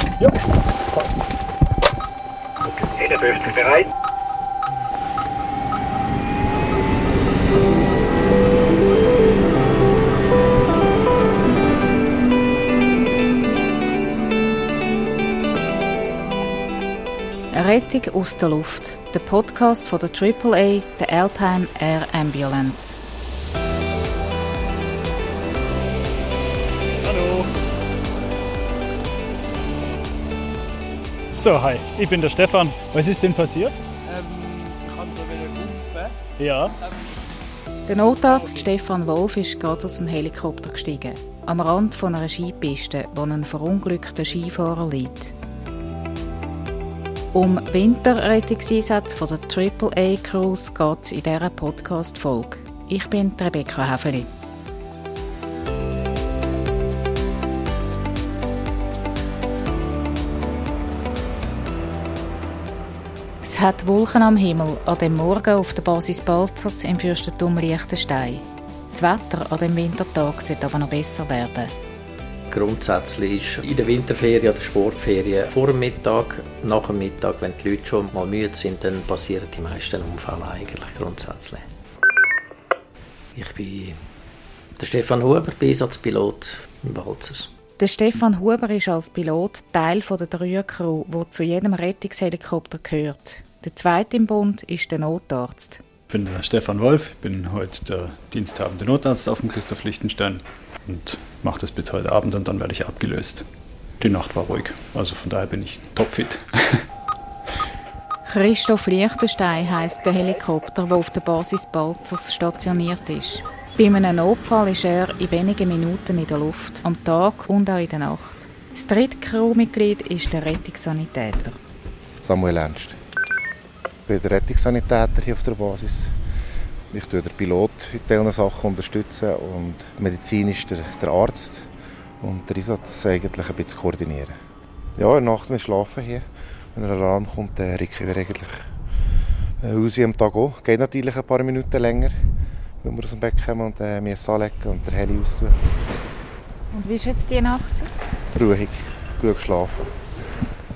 Ja, passt. 51 bereit. Rettung aus der Luft, der Podcast von der AAA, der Alpine Air Ambulance. So, hi, ich bin der Stefan. Was ist denn passiert? Ähm, ich kann so wieder rufen. Ja. Der Notarzt Stefan Wolf ist gerade aus dem Helikopter gestiegen, am Rand von einer Skipiste, wo ein verunglückter Skifahrer liegt. Um Winterrettungseinsätze von der AAA Cruise geht es in dieser Podcast-Folge. Ich bin Rebecca Häfeli. Es hat Wolken am Himmel an dem Morgen auf der Basis Balzers im Fürstentum Liechtenstein. Das Wetter an dem Wintertag sollte aber noch besser werden. Grundsätzlich ist in der Winterferien oder Sportferien vor dem Mittag, nach dem Mittag, wenn die Leute schon mal müde sind, dann passieren die meisten Unfälle eigentlich grundsätzlich. Ich bin der Stefan Huber, bin Einsatzpilot im Balzers. Der Stefan Huber ist als Pilot Teil der Dreiercrew, wo zu jedem Rettungshelikopter gehört. Der zweite im Bund ist der Notarzt. Ich bin der Stefan Wolf, ich bin heute der diensthabende Notarzt auf dem Christoph Lichtenstein und mache das bis heute Abend und dann werde ich abgelöst. Die Nacht war ruhig, also von daher bin ich topfit. Christoph Liechtenstein heißt der Helikopter, der auf der Basis Balzers stationiert ist. Bei einem Notfall ist er in wenigen Minuten in der Luft, am Tag und auch in der Nacht. Das dritte Crewmitglied ist der Rettungssanitäter. Samuel Ernst. Ich bin der Rettungssanitäter hier auf der Basis. Ich tue den Pilot in diesen Sachen unterstützen und medizinisch der, der Arzt und den Einsatz eigentlich ein bisschen koordinieren. Ja, in der Nacht wir schlafen hier. Wenn ein Alarm kommt, dann rücken wir eigentlich äh, raus am Tag auch. Geht natürlich ein paar Minuten länger, wenn wir aus dem Bett kommen und äh, müssen anlegen und den Heli austun. Und wie ist jetzt die Nacht? Ruhig, gut geschlafen.